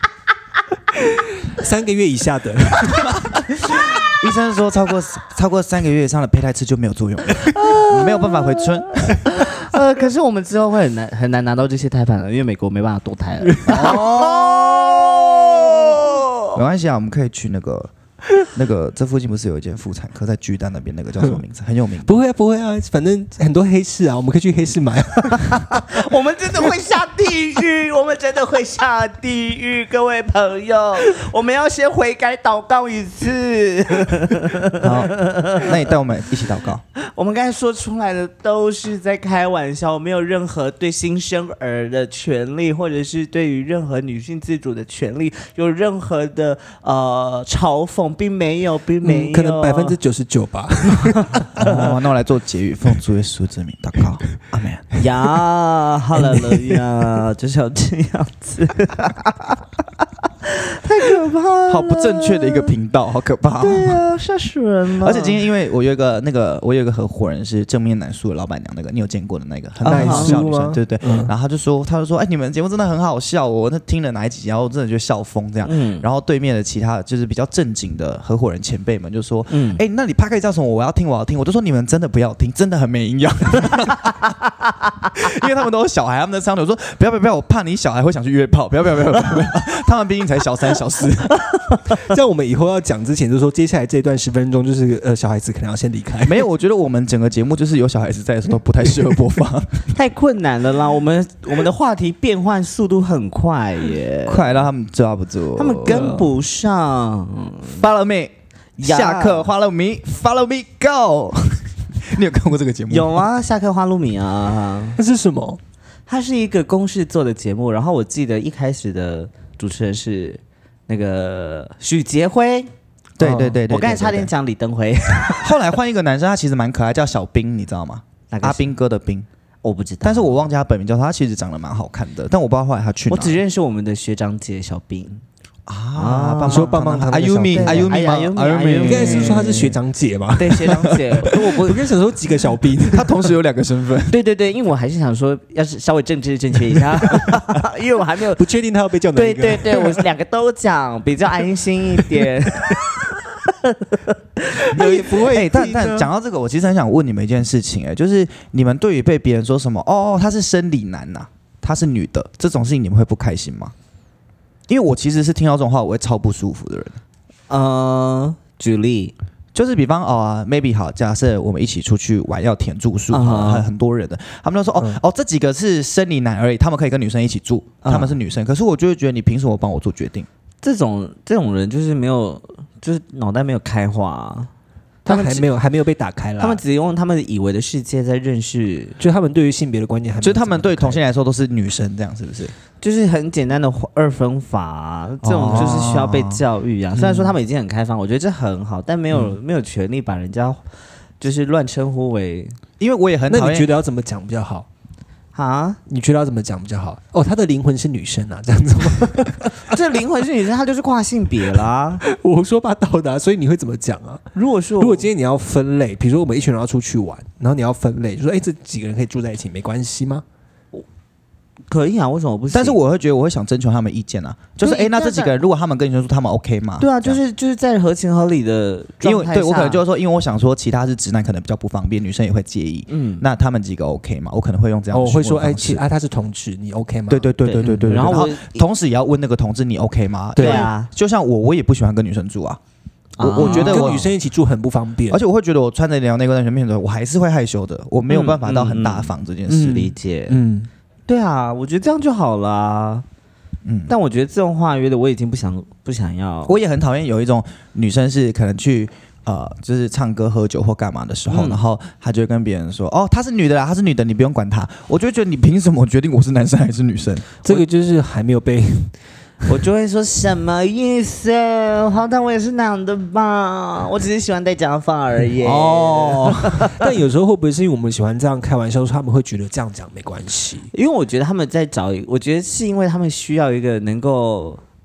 三个月以下的，医生说超过超过三个月以上的胚胎吃就没有作用 了，没有办法回春。 呃，可是我们之后会很难很难拿到这些胎盘了，因为美国没办法堕胎 了。哦没关系啊，我们可以去那个那个，这附近不是有一间妇产科在巨蛋那边，那个叫什么名字？很有名。 不会啊，不会啊，反正很多黑市啊，我们可以去黑市买。 我们真的会下地狱，我们真的会下地狱，各位 朋友，我们要先悔改祷告一次。 好，那你带我们一起祷 告。我们刚才说出来的都是在开玩笑，我没有任何对新生儿的权利，或者是对于任何女性自主的权利有任何的呃嘲讽，并没有，并没有，嗯，可能百分 之九十九吧。哦，那我来做结语，奉主耶稣之名祷告，阿门。呀，好了了呀，就是要这样 子， 太可怕了，好不正确的一个频道，好可怕、对啊，吓死人了。而且今天因为我有一个那个，我有一个合伙人是正面男宿的老板娘，那个你有见过的那个很啊大一个好小女好生，对对。嗯然后他就说，他就说，哎，你们节目真的很好笑哦，我那听了哪几集，然后我真的就笑疯这样。嗯然后对面的其他就是比较正经的合伙人前辈们就说，嗯，哎，那你 p a 叫什么？我要听，我要听。我就说你们真的不要听，真的很没营养。 因为他们都有小孩，他们在商量说不要不要不要，我怕你小孩会想去约炮，不要不要不要不要不要。他们毕竟才小三小时。 这样我们以后要讲之前就说，接下来这段十分钟就是呃，小孩子可能要先离开。 没有，我觉得我们整个节目就是有小孩子在的时候都不太适合播 放。太困难了啦！我们我们的话题变换速度很快耶，快让他们抓不住，他们跟不上。 follow me，呀下课 follow me，follow me go。你 有看过这个节目？有啊，下课花露米啊， 那是什么？它是一个公式做的节目。然后我记得一开始的主持人是那个许杰辉，对，对对对对嗯我刚才差点。讲李登辉，对对后来换一个男生，他其实蛮可爱，叫小冰，你知道吗？哪个阿是兵哥的兵，我不知道，但是我忘记他本名叫他，他其实长得蛮好看的，但我不知道后来他去哪我只认识我们的学长姐小兵，啊你说棒棒糖那阿个小优米兵阿优米哎吗呀，Ayumi，阿优 Ayumi 你刚才米，是说他是学长姐 吗？对学长姐，我不我刚才想说几个小兵，他同时有两个身份。对对对，因为我还是想说，要是稍微政治正确一下，因为我还没 有。不确定他要被叫哪对一个。对对，我是两个都讲， 比较安心一 点。有也不会、哎但但讲到这个，我其实很想问你们一件事情、哎，就是你们对于被别人说什么“哦，他是生理男呐、他是女的”这种事情，你们会不开心吗？因为我其实是听到这种话，我会超不舒服的人。嗯，举例，就是比方哦啊、m a y b e 好，假设我们一起出去玩要填住宿，啊很、哈很多人的，他们都说哦、哦，这几个是生理男而已，他们可以跟女生一起住，啊他们是女生，可是我就会觉得你凭什么帮我做决定？这种这种人就是没有，就是脑袋没有开化啊、他还没有还没有被打开啦。他们只用他们以为的世界在认识，就他们对于性别的观念还没有就是他们这么对开同性来说都是女生，这样是不是？就是很简单的二分法啊、这种就是需要被教育啊。虽然说他们已经很开放，我觉得这很好，但没有、没有权利把人家就是乱称呼为因为我也很那讨你觉厌。得要怎么讲比较好？啊。你觉得要怎么讲比较好？哦，他的灵魂是女生啊，这样子吗？ 这灵魂是女生，她就是跨性别啦。 我说八道的啊、所以你会怎么讲 啊？如果说如果今天你要分类，比如说我们一群人要出去玩，然后你要分类，就说哎，这几个人可以住在一起，没关系吗？可以啊，为什么不行？但是我会觉得我会想征求他们意见啊，就是对哎、诶那一定这要几个人如果他们跟你说他们 OK 吗？对啊，就这样是就是在合情合理的因状为态对我可能下就是说，因为我想说其他是直男可能比较不方便，女生也会介意，嗯，哦那他们几个 OK 吗？我可能会用这然样后的我询会问说方式，哎，其啊他是同志，你 OK 吗？对对对对对对，然后我同时也要问那个同志你 OK 吗？对对啊，就像我，我也不喜欢跟女生住啊。我啊我觉得我跟女，生一起住很不方便，而且我会觉得我穿着两内裤在人面前，我还是会害羞的，我没有办法到很大方这件事。嗯理解。嗯，对啊，我觉得这样就好啦。嗯，但我觉得自动化约的我已经不想不想要。我也很讨厌有一种女生是可能去呃，就是唱歌、喝酒或干嘛的时候，嗯然后她就会跟别人说：“哦，她是女的啦，她是女的，你不用管她。”我就会觉得你凭什么决定我是男生还是女生？这个就是还没有被我就会说什么意思？好歹我也是男的吧，我只是喜欢戴假发而已。 哦， 但有时候会不会是因为我们喜欢这样开玩笑，说他们会觉得这样讲没关系？因为我觉得他们在找一，我觉得是因为他们需要一个能够